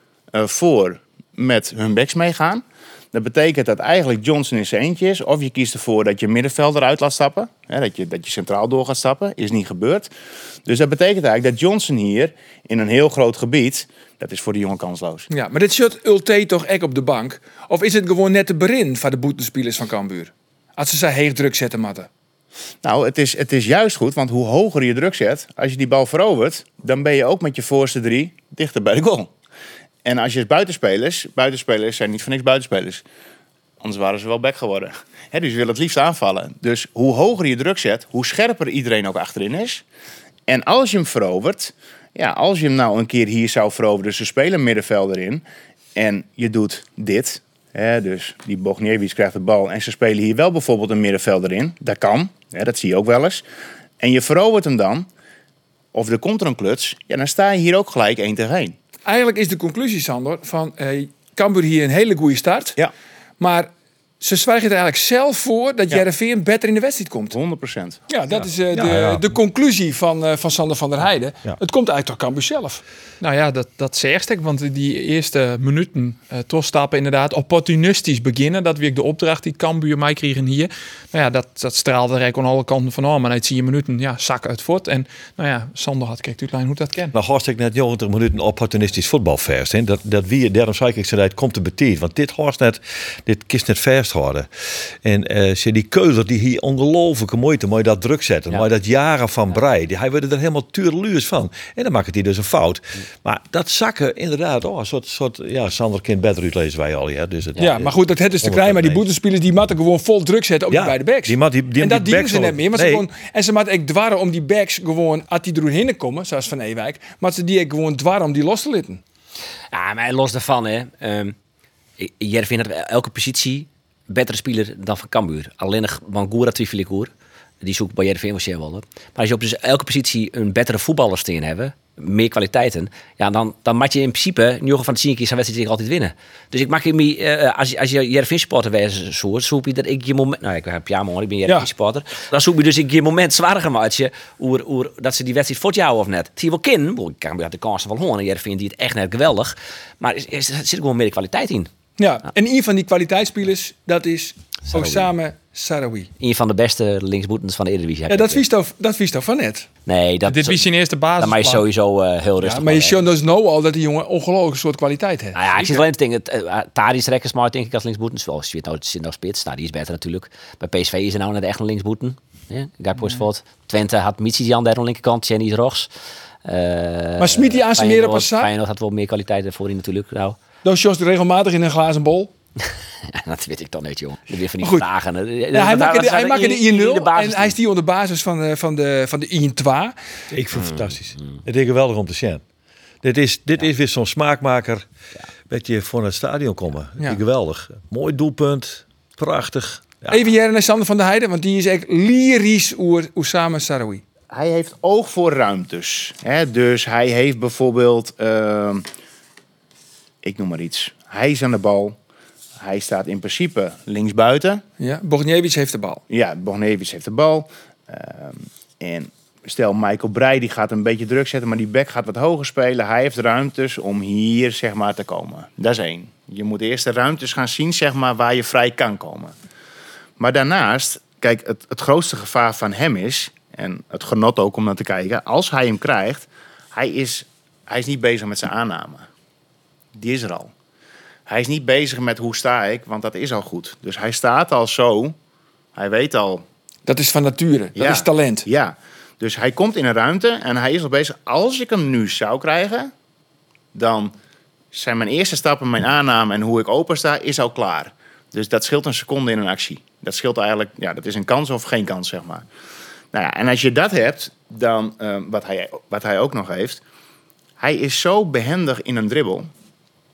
voor met hun backs meegaan. Dat betekent dat eigenlijk Johnson in zijn eentje is. Of je kiest ervoor dat je middenvelder uit laat stappen. Hè, dat, je, dat je centraal door gaat stappen. Is niet gebeurd. Dus dat betekent eigenlijk dat Johnson hier in een heel groot gebied. Dat is voor de jongen kansloos. Ja, maar dit shot Ulte toch echt op de bank? Of is het gewoon net de berin van de boetespelers van Cambuur? Als ze zij heeg druk zetten, matten. Nou, het is, het is juist goed, want hoe hoger je druk zet, als je die bal verovert, dan ben je ook met je voorste drie dichter bij de goal. En als je buitenspelers, buitenspelers zijn niet voor niks buitenspelers. Anders waren ze wel back geworden. Hè, dus je wil het liefst aanvallen. Dus hoe hoger je druk zet, hoe scherper iedereen ook achterin is. En als je hem verovert, ja, als je hem nou een keer hier zou veroveren, dus ze spelen een middenvelder in. En je doet dit. Dus die Bogniewicz krijgt de bal. En ze spelen hier wel bijvoorbeeld een middenvelder in. Dat kan. Dat zie je ook wel eens. En je verovert hem dan. Of er komt er een kluts. Ja, dan sta je hier ook gelijk 1 tegen 1. Eigenlijk is de conclusie, Sander, van eh Cambuur hier een hele goede start. Ja, Maar ze zwijgen er eigenlijk zelf voor dat Ja. Jereveen beter in de wedstrijd komt. 100 procent. Ja, dat is eh, de, ja. de conclusie van, eh, van Sander van der Heijden. Ja. Het komt eigenlijk toch Cambuur zelf. Nou ja, dat, dat zegt ik. Want die eerste minuten uh, stappen inderdaad opportunistisch beginnen. Dat weer de opdracht die Cambuur mij kregen hier. Nou ja, dat, dat straalde er aan alle kanten van aan. Maar dan zie je minuten ja, zakken uit voort. En nou ja, Sander had kijkt uitlijn hoe dat kent. Nou, horst ik net 90 minuten opportunistisch voetbalverst. Hè? Dat, dat wie, daarom zei ik, zei, het komt te betiet. Want dit horst net, dit kist net houden. En eh zie die keuzer die hier ongelooflijke moeite, mooi dat druk zetten. Ja. Maar dat jaren van brei, die, hij werd er helemaal tureluurs van. En dan maakt hij dus een fout. Maar dat zakken, inderdaad, oh, een soort, soort ja, Sander kind beter uitlezen wij al. Ja, dus het, Ja, maar goed, dat het is te klein. Maar die boetespelers die matten gewoon vol druk zetten op Ja, die beide backs. die mat- die- die- en dat die dienen ze net meer. Maar ze gewoon, en ze matten ik dwarren om die backs gewoon, als die erin komen, zoals Van Ewijk, maar ze die ik gewoon dwarren om die los te litten. Ja, maar los daarvan, hè. Um, Jervin had elke positie betere speler dan van Cambuur. Alleen nog ik hoor. Die zoekt bij Jervin waarschijnlijk wel. Maar als je op dus elke positie een betere voetballer staan hebben, meer kwaliteiten, ja, dan, dan moet je in principe, in van de 10 keer zijn wedstrijd altijd winnen. Dus ik maak je me, eh, als, je- als je Jervin supporter wees, zo, zoek je dat ik je moment, nou ik heb ja man, ik ben Ja. supporter, dan zoek je dus ik je moment zwaarder maakt je, hoe, hoe, dat ze die wedstrijd voortjouwen of net. Het hier wel kin, ik kan de kansen van horen, Jervin die het echt net geweldig, maar er zit gewoon meer kwaliteit in. Ja, en een van die kwaliteitsspelers, dat is Osama Sarawi. Een van de beste linksboetens van de Eredivisie. Ja, dat toch, dat toch van net. Nee, dat, Dit was zijn eerste basis. mag je sowieso eh, heel Ja, rustig maar je wel, ziet dus nou al dat die jongen ongelooflijk soort kwaliteit heeft. Nou ja, ik zie in het ding. Het, uh, Tadis rekkers maar denk ik als linksboeten. Zoals je weet nou, zit nou spits. Nou, die is beter natuurlijk. Bij PSV is er nou net echt een linksboeten. Ja, voort. Twente had Mitsi die aan de linkerkant. Jenny is rechts. Uh, Maar smiet die aan zijn meer op? Feyenoord had wel meer kwaliteit voorin natuurlijk. Nou, Dan Jos regelmatig in een glazen bol. dat weet ik dan niet, joh. Weer van die Goed. vragen. Ja, hij maakte de, hij maakte de 1-0 en hij is die onder basis van de, van de, van de 1-2. Ik vind het fantastisch. Het is geweldig om te zien. Dit is, dit is weer zo'n smaakmaker. Dat je voor het stadion komen. Ja. Geweldig. Mooi doelpunt. Prachtig. Ja. Even jaren naar Sander van der Heijden, want die is echt lyrisch oer Oussama Sarawi. Hij heeft oog voor ruimtes. Hè? Dus hij heeft bijvoorbeeld, ehm, ik noem maar iets. Hij is aan de bal. Hij staat in principe linksbuiten. Ja, Bogniewicz heeft de bal. Ja, Bognevic heeft de bal. Ehm, en stel Michael Breij die gaat een beetje druk zetten, maar die back gaat wat hoger spelen. Hij heeft ruimtes om hier zeg maar te komen. Dat is één. Je moet eerst de ruimtes gaan zien zeg maar waar je vrij kan komen. Maar daarnaast, kijk, het, het grootste gevaar van hem is, en het genot ook om naar te kijken, als hij hem krijgt, hij is, hij is niet bezig met zijn aanname. Die is er al. Hij is niet bezig met hoe sta ik, want dat is al goed. Dus hij staat al zo, hij weet al, Dat is van nature. Dat is talent. ja. Dus hij komt in een ruimte en hij is al bezig. Als ik hem nu zou krijgen, dan zijn mijn eerste stappen, mijn aanname en hoe ik open sta, is al klaar. Dus dat scheelt een seconde in een actie. Dat scheelt eigenlijk, ja, dat is een kans of geen kans, zeg maar. Nou ja, en als je dat hebt, dan, eh, wat, hij, wat hij ook nog heeft, hij is zo behendig in een dribbel.